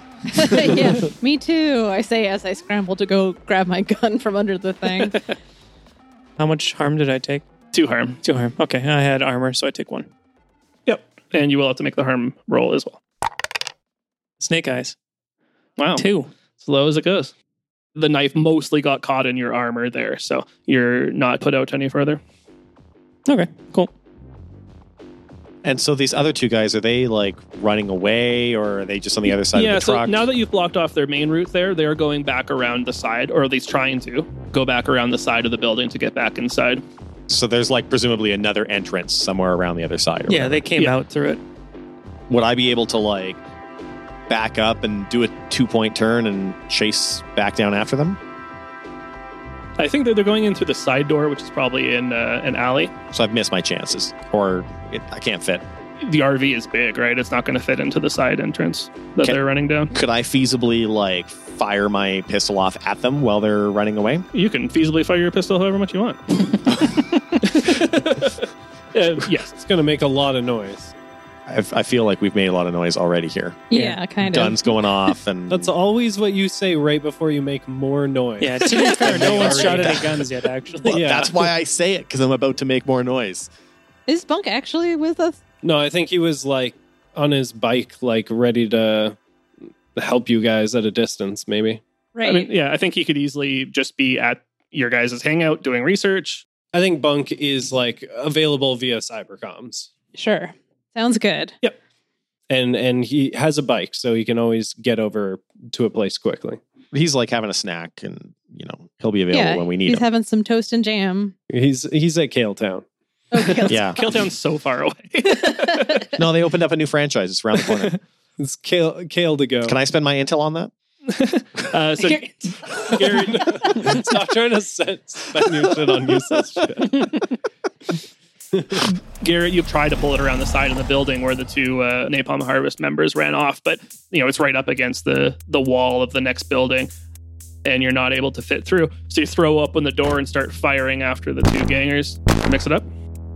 yeah, me too. I say as I scramble to go grab my gun from under the thing. How much harm did I take? Two harm. Two harm. Okay, I had armor, so I take one. Yep. And you will have to make the harm roll as well. Snake eyes. Oh. Wow. Two. As low as it goes. The knife mostly got caught in your armor there, so you're not put out any further. Okay, cool. And so these other two guys, are they like running away or are they just on the other side yeah, of the truck? so now that you've blocked off their main route there, they are going back around the side, or at least trying to go back around the side of the building to get back inside. so there's like presumably another entrance somewhere around the other side. Or Yeah, whatever. they came Yeah. out through it. Would I be able to like back up and do a two point turn and chase back down after them? I think that they're going in through the side door, which is probably in uh, an alley. So I've missed my chances or it, I can't fit. The RV is big, right? It's not going to fit into the side entrance that Okay. they're running down. Could I feasibly like fire my pistol off at them while they're running away? You can feasibly fire your pistol however much you want. Uh, yes. It's gonna make a lot of noise. i I feel like we've made a lot of noise already here. Yeah, kind of. Guns going off and That's always what you say right before you make more noise. Yeah, to be fair, no one's shot Already. any guns yet, actually. Well, Yeah. That's why I say it because I'm about to make more noise. Is Bunk actually with us? No, I think he was like on his bike, like ready to help you guys at a distance, maybe. Right. I mean, yeah, I think he could easily just be at your guys' hangout doing research. I think Bunk is like available via cybercoms. sure. Sounds good. And and he has a bike, so he can always get over to a place quickly. He's like having a snack and, you know, he'll be available yeah, when we need he's him. having some toast and jam. He's he's at Kale Town. Okay. yeah. Killtown's so far away. No, they opened up a new franchise. It's around the corner. It's Kale Kale to go. Can I spend my intel on that? Uh, so Garrett, Stop trying to set spend your shit on useless shit. Garrett, you try to pull it around the side of the building where the two uh, Napalm Harvest members ran off, but you know it's right up against the the wall of the next building, and you're not able to fit through. So you throw open the door and start firing after the two gangers. Mix it up.